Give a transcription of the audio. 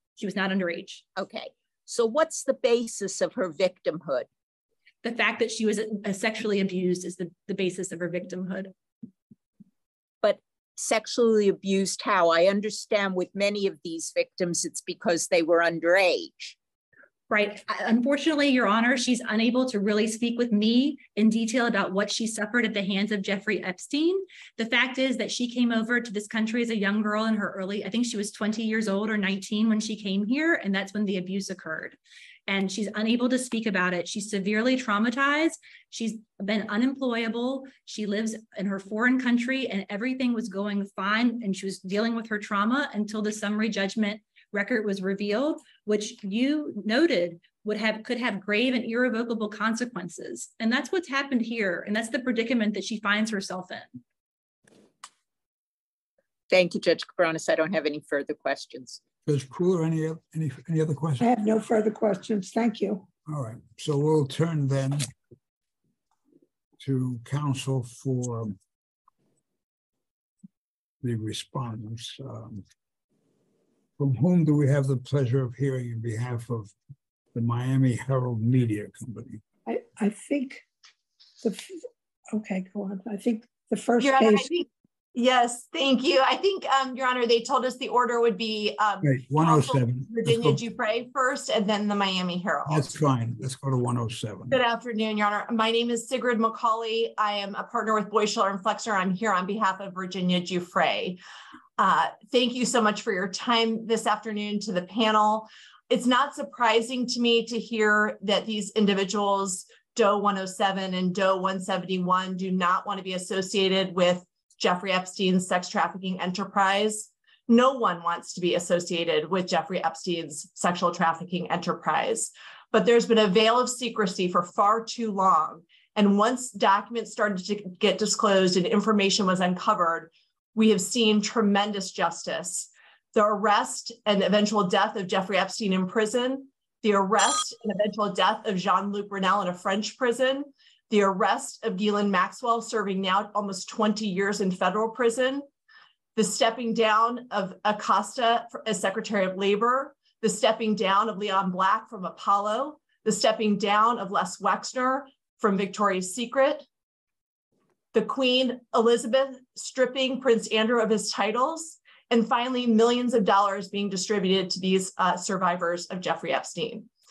She was not underage. Okay, so what's the basis of her victimhood? The fact that she was uh, sexually abused is the, the basis of her victimhood. But sexually abused how? I understand with many of these victims, it's because they were underage. Right. Unfortunately, Your Honor, she's unable to really speak with me in detail about what she suffered at the hands of Jeffrey Epstein. The fact is that she came over to this country as a young girl in her early, I think she was 20 years old or 19 when she came here, and that's when the abuse occurred. And she's unable to speak about it. She's severely traumatized. She's been unemployable. She lives in her foreign country, and everything was going fine. And she was dealing with her trauma until the summary judgment record was revealed, which you noted would have could have grave and irrevocable consequences. And that's what's happened here. And that's the predicament that she finds herself in. Thank you, Judge Cabranes. I don't have any further questions. Judge Pooler, any, any, any other questions? I have no further questions. Thank you. All right, so we'll turn then to counsel for the respondents. Um, From whom do we have the pleasure of hearing in behalf of the Miami Herald Media Company? I, I think the, okay, go on. I think the first Your Honor, case, think, yes, thank you. I think, um, Your Honor, they told us the order would be, um, Right, one oh seven. Virginia Giuffre first and then the Miami Herald. That's fine. Let's go to one oh seven. Good afternoon, Your Honor. My name is Sigrid McCawley. I am a partner with Boies Schiller and Flexner. I'm here on behalf of Virginia Giuffre. Uh, thank you so much for your time this afternoon to the panel. It's not surprising to me to hear that these individuals, Doe 107 and Doe 171, do not want to be associated with Jeffrey Epstein's sex trafficking enterprise. No one wants to be associated with Jeffrey Epstein's sexual trafficking enterprise but there's been a veil of secrecy for far too long. And once documents started to get disclosed and information was uncovered, we have seen tremendous justice. The arrest and eventual death of Jeffrey Epstein in prison, the arrest and eventual death of Jean Luc Brunel in a French prison, the arrest of Ghislaine Maxwell, serving now almost 20 years in federal prison, the stepping down of Acosta as Secretary of Labor, the stepping down of Leon Black from Apollo, the stepping down of Les Wexner from Victoria's Secret, the Queen Elizabeth stripping Prince Andrew of his titles, and finally, millions of dollars being distributed to these uh, survivors of Jeffrey Epstein.